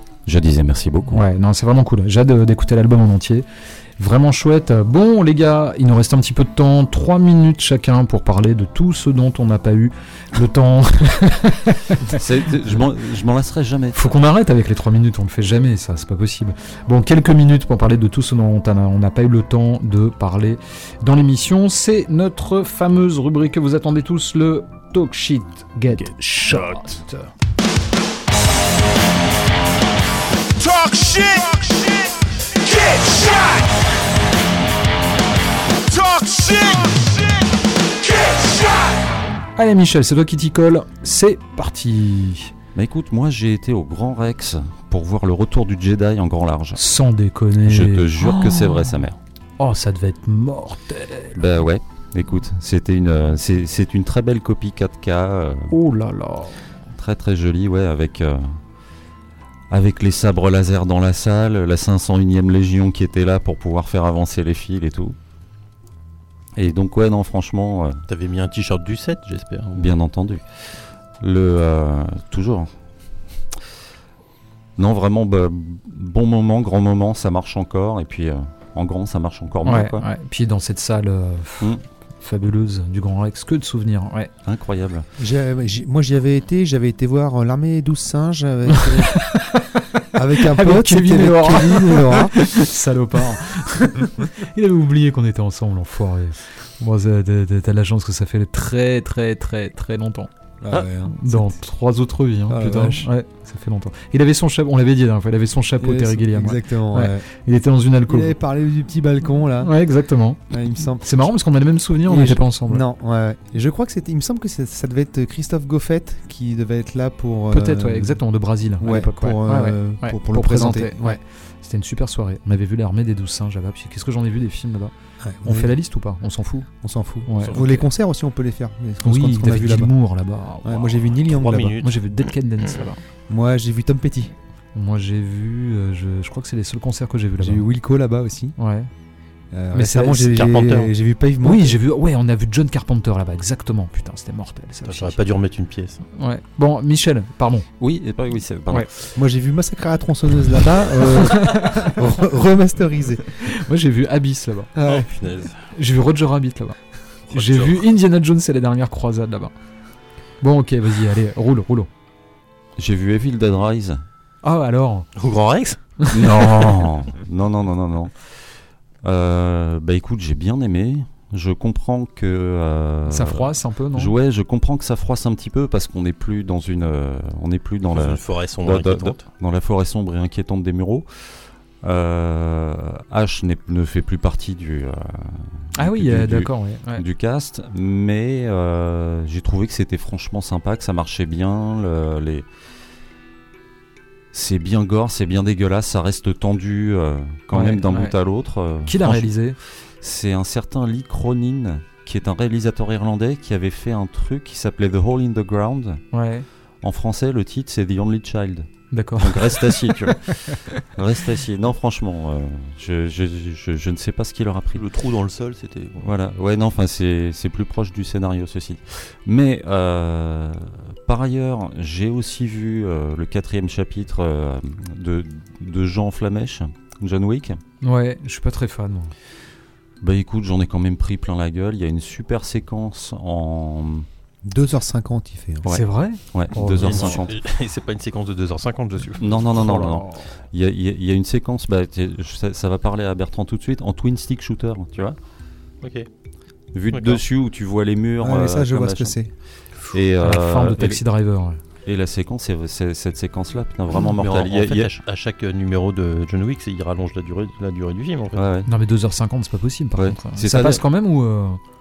Je disais merci beaucoup. Ouais, non, c'est vraiment cool. J'ai hâte d'écouter l'album en entier. Vraiment chouette. Bon, les gars, il nous reste un petit peu de temps. 3 minutes chacun pour parler de tout ce dont on n'a pas eu le temps. Je m'en- lasserai jamais. Faut qu'on arrête avec les 3 minutes, on le fait jamais, ça, c'est pas possible. Bon, quelques minutes pour parler de tout ce dont on n'a pas eu le temps de parler dans l'émission. C'est notre fameuse rubrique que vous attendez tous, le Talk Shit Get, Shot. Talk shit. Get shot. Talk shit. Get shot. Allez, Michel, c'est toi qui t'y colle. C'est parti. Bah écoute, moi j'ai été au Grand Rex pour voir le retour du Jedi en grand large. Sans déconner. Je te jure que c'est vrai, sa mère. Oh, ça devait être mortel. Bah ouais, écoute, c'était une, euh, c'est une très belle copie 4K, euh, Oh là là. très très jolie, ouais, avec, euh, avec les sabres laser dans la salle, la 501ème Légion qui était là pour pouvoir faire avancer les fils et tout. Et donc ouais, non, franchement, euh, T'avais mis un t-shirt du 7, j'espère. bien entendu. Le, euh, toujours. Non, vraiment, bah, bon moment, grand moment, ça marche encore, et puis euh, en grand, ça marche encore Ouais, quoi. ouais. Puis dans cette salle euh, Mm. Fabuleuse du Grand Rex, que de souvenirs. Ouais. Incroyable. Moi, j'y avais été, j'avais été voir euh, l'armée 12 singes avec, euh, avec un Avec pote, Kevin c'était et avec Laura. Kevin et Laura. Salopard. Il avait oublié qu'on était ensemble, enfoiré. Bon, c'est- t'as t'as- t'as de la chance que ça fait très très très très longtemps. Ah ouais, hein. Dans trois autres vies, hein, Ah putain. Ouais, ça fait longtemps. Il avait son chapeau, on l'avait dit la dernière fois, il avait son chapeau Terry Gilliam. Exactement. Ouais. ouais. Il était dans une Il alcôve. avait parlé du petit balcon là, Ouais, exactement. Ouais, il me semble. C'est marrant parce qu'on a les mêmes souvenirs, on n'était je- pas ensemble. Non, ouais, ouais. Et je crois que c'était. Il me semble que ça devait être Christophe Goffet qui devait être là pour. euh, Peut-être, ouais, exactement, de Brésil à Ouais, l'époque. pour, ouais. Ouais, ouais. euh, Ouais, pour, pour le présenter. Ouais. C'était une super soirée. On avait vu l'armée des douze singes là-bas. Qu'est-ce que j'en ai vu des films là-bas? Ouais, On fait la liste ou pas? On s'en fout. On s'en fout. Ouais. Ou les concerts aussi, on peut les faire. Oui, qu'on a vu là-bas. Gilmour là-bas. Wow. moi j'ai vu Neil Young là-bas. Moi j'ai vu Dead Can Dance là-bas. Moi j'ai vu Tom Petty. Moi j'ai vu, euh, je, je crois que c'est les seuls concerts que j'ai vus là-bas. J'ai vu Wilco là-bas aussi. Ouais. Euh, Mais récemment, c'est- j'ai vu Pavement. Oui, j'ai vu. Ouais, on a vu John Carpenter là-bas, exactement. Putain, c'était mortel. Ça. J'aurais pas dû remettre une pièce. Ouais. Bon, Michel, pardon. Oui, et pas, oui, c'est, pardon. Ouais. Moi j'ai vu Massacre à la tronçonneuse là-bas, euh, re- remasterisé. Moi j'ai vu Abyss là-bas. Ah ouais. punaise. J'ai vu Roger Rabbit là-bas. J'ai vu Indiana Jones et la dernière croisade là-bas. Bon, ok, vas-y, allez, roule, roule. J'ai vu Evil Dead Rise. Ah, alors? Au Grand Rex? Non, non, non, non, non, non. Euh, bah écoute, j'ai bien aimé. Je comprends que. euh, Ça froisse un peu, non je- Ouais, je comprends que ça froisse un petit peu parce qu'on n'est plus dans une, euh, on n'est plus dans Dans la, forêt sombre dans- dans- inquiétante. dans la forêt sombre et inquiétante des Mureaux. Euh, Ash n'est- ne fait plus partie du. euh, Ah oui, du- d'accord, ouais. du cast, mais euh, j'ai trouvé que c'était franchement sympa, que ça marchait bien. le- les... C'est bien gore, c'est bien dégueulasse, ça reste tendu euh, quand Ouais, même d'un ouais. bout à l'autre. euh, Qui l'a réalisé C'est un certain Lee Cronin, qui est un réalisateur irlandais qui avait fait un truc qui s'appelait The Hole in the Ground. Ouais, En français, le titre c'est The Only Child. D'accord. Donc reste assis, tu vois. Reste assis. Non, franchement, euh, je, je, je- je ne sais pas ce qu'il leur a pris. Le trou dans le sol, c'était. Voilà, ouais, non, enfin, c'est c'est plus proche du scénario, ceci. Mais, euh, par ailleurs, j'ai aussi vu euh, le quatrième chapitre euh, de, de Jean Flamèche, John Wick. Ouais, je suis pas très fan. moi. Bah écoute, j'en ai quand même pris plein la gueule. Il y a une super séquence en 2h50 il fait. hein. Ouais. C'est vrai ouais, Oh, 2h50. Et c'est pas une séquence de 2h50 dessus. Non, non, non, non, Oh non, non. Il y a, il y une séquence, bah, ça, ça va parler à Bertrand tout de suite, en twin stick shooter, tu vois. Ok. Vu de dessus où tu vois les murs. Ah, ça euh, je vois ce que c'est. Et, la euh, forme de et- Taxi Driver. ouais. Et la séquence, c'est, c'est- cette séquence-là, putain, vraiment Mais en, mortelle. en Il y a- fait, à, ch- à chaque numéro de John Wick, c'est- il rallonge la durée, la durée du film en fait. Ouais, ouais. Non, mais 2h50, c'est pas possible par Ouais. contre. C'est Ça ça, passe quand même ou. euh,